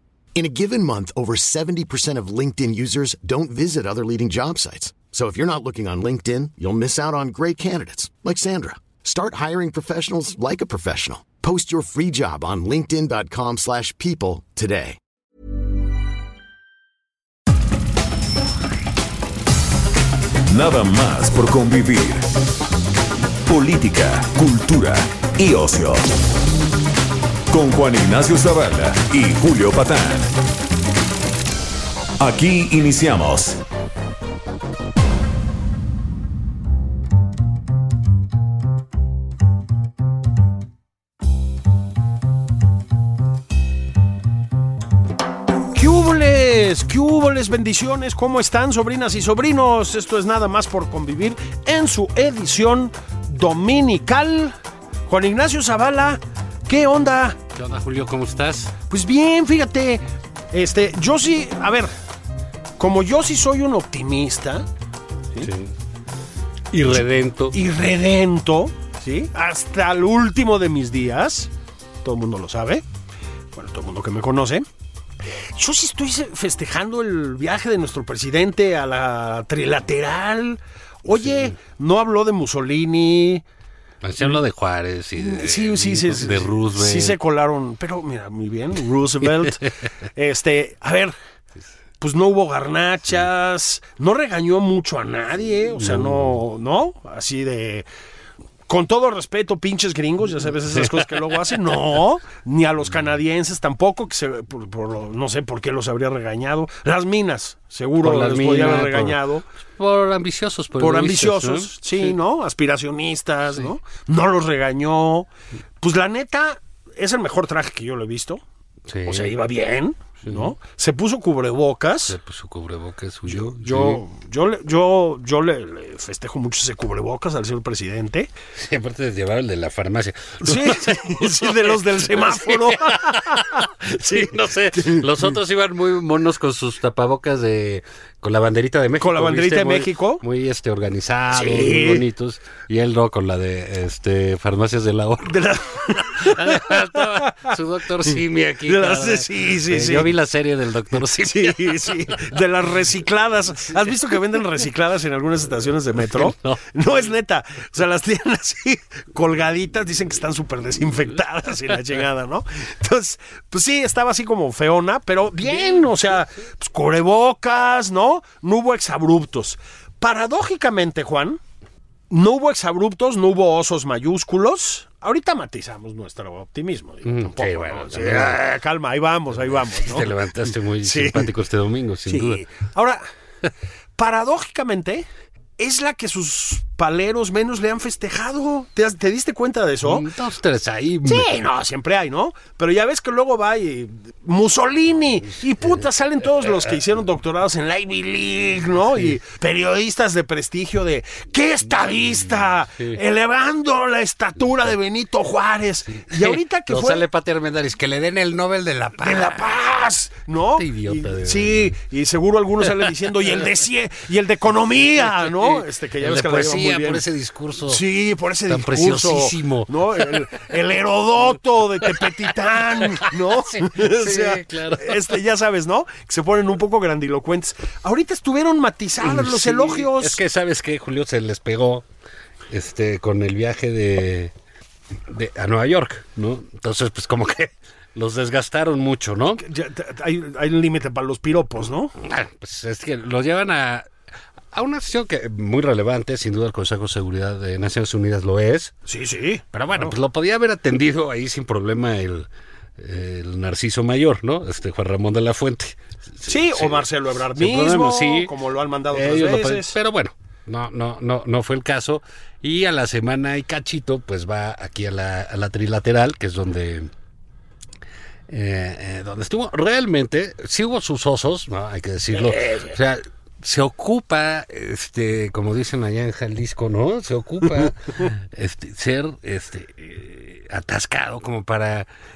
In a given month, over 70% of LinkedIn users don't visit other leading job sites. So if you're not looking on LinkedIn, you'll miss out on great candidates like Sandra. Start hiring professionals like a professional. Post your free job on linkedin.com/people slash people today. Nada más por convivir. Política, cultura y ocio. Con Juan Ignacio Zavala y Julio Patán. Aquí iniciamos. ¡Cúboles! ¡Cúboles! Bendiciones. ¿Cómo están, sobrinas y sobrinos? Esto es nada más por convivir en su edición dominical. Juan Ignacio Zavala, ¿qué onda? ¿Qué onda, Julio? ¿Cómo estás? Pues bien, fíjate. Este, yo sí, a ver, como yo sí soy un optimista Sí. Y redento. y redento, ¿sí? Hasta el último de mis días, todo el mundo lo sabe, bueno, todo el mundo que me conoce. Yo sí estoy se- festejando el viaje de nuestro presidente a la trilateral. Oye, no habló de Mussolini. Se habla de Juárez y de, Sí, sí, sí. sí, de Roosevelt. Sí se colaron, pero mira, muy bien, Roosevelt. este, a ver, pues no hubo garnachas, no regañó mucho a nadie, o sea, no, no, así de... Con todo respeto, pinches gringos, ya sabes esas cosas que luego hacen. No, ni a los canadienses tampoco, que se, por- por lo- no sé por qué los habría regañado. Las minas, seguro Por las las les podía minas, haber por- regañado Por ambiciosos. Por, por egoístas, ambiciosos, Pues ¿no? sí, ¿no? Aspiracionistas, ¿no? No los regañó. Pues la neta, es el mejor traje que yo lo he visto. Sí. O sea, iba bien, ¿no? Se puso cubrebocas. Se puso cubrebocas suyo. Yo, yo, le- yo, yo le, le festejo mucho ese cubrebocas al señor presidente. Sí. Sí, aparte de llevar el de la farmacia. Sí, sí, de los del semáforo. Sí, no sé. Los otros iban muy monos con sus tapabocas de con la banderita de México. Con la banderita de Muy- México. Muy este organizados, Sí. muy bonitos. Y él no con la de este farmacias del ahorro. De la- Estaba su doctor Simi aquí. De las- cada- sí, sí, sí. Yo vi la serie del doctor Simi. Sí, sí, de las recicladas. ¿Has visto que venden recicladas en algunas estaciones de metro? No. es neta. O sea, las tienen así colgaditas, dicen que están súper desinfectadas y la llegada, ¿no? Entonces, pues sí, estaba así como feona, pero bien, o sea, pues cubrebocas, ¿no? No hubo exabruptos. Paradójicamente, Juan, no hubo exabruptos, no hubo osos mayúsculos. Ahorita matizamos nuestro optimismo. digo, tampoco, Mm, sí, ¿no? bueno, Sí, también. ah, calma, ahí vamos, ahí vamos. ¿no? Te levantaste muy Sí. simpático este domingo, sin Sí. duda. Ahora, paradójicamente, es la que sus paleros menos le han festejado. ¿Te, has- te diste cuenta de eso? Un, Dos, tres ahí. Sí, no, siempre hay, ¿no? Pero ya ves que luego va y Mussolini y puta, salen todos los que hicieron doctorados en la Ivy League, ¿no? Y periodistas de prestigio de ¿qué estadista? Elevando la estatura de Benito Juárez. Y ahorita que No fue sale Pati Armendáriz, que le den el Nobel de la Paz. de la paz, ¿no? Este idiota Y- de- sí, y seguro algunos salen diciendo, y el de cie- y el de economía, ¿no? Este que ya El ves de que la llevan poesía, muy bien. por ese discurso. Sí, por ese tan discurso, preciosísimo. ¿no? El, el Herodoto de Tepetitán, ¿no? Sí, sí, claro. Este, ya sabes, ¿no? Que se ponen un poco grandilocuentes. Ahorita estuvieron matizados los Sí, elogios. Es que sabes que Julio se les pegó este con el viaje de, de- a Nueva York, ¿no? Entonces, pues como que los desgastaron mucho, ¿no? Ya, t- t- hay, hay un límite para los piropos, ¿no? Ah, Pues es que los llevan a, a una acción que muy relevante, sin duda el Consejo de Seguridad de Naciones Unidas lo es. Sí, sí. Pero bueno, pues lo podía haber atendido ahí sin problema el, el Narciso Mayor, ¿no? Este Juan Ramón de la Fuente. Sí, o Marcelo Ebrard Sin mismo, problema, sí. Eh, como lo han mandado Ellos lo otras pueden- veces. pero bueno, no, no, no, no fue el caso. Y a la semana y cachito, pues va aquí a la, a la trilateral, que es donde. eh, eh, donde estuvo realmente, sí hubo sus osos, ¿no? hay que decirlo. O sea, se ocupa, este, como dicen allá en Jalisco, ¿no? Se ocupa este, ser este, eh, atascado como para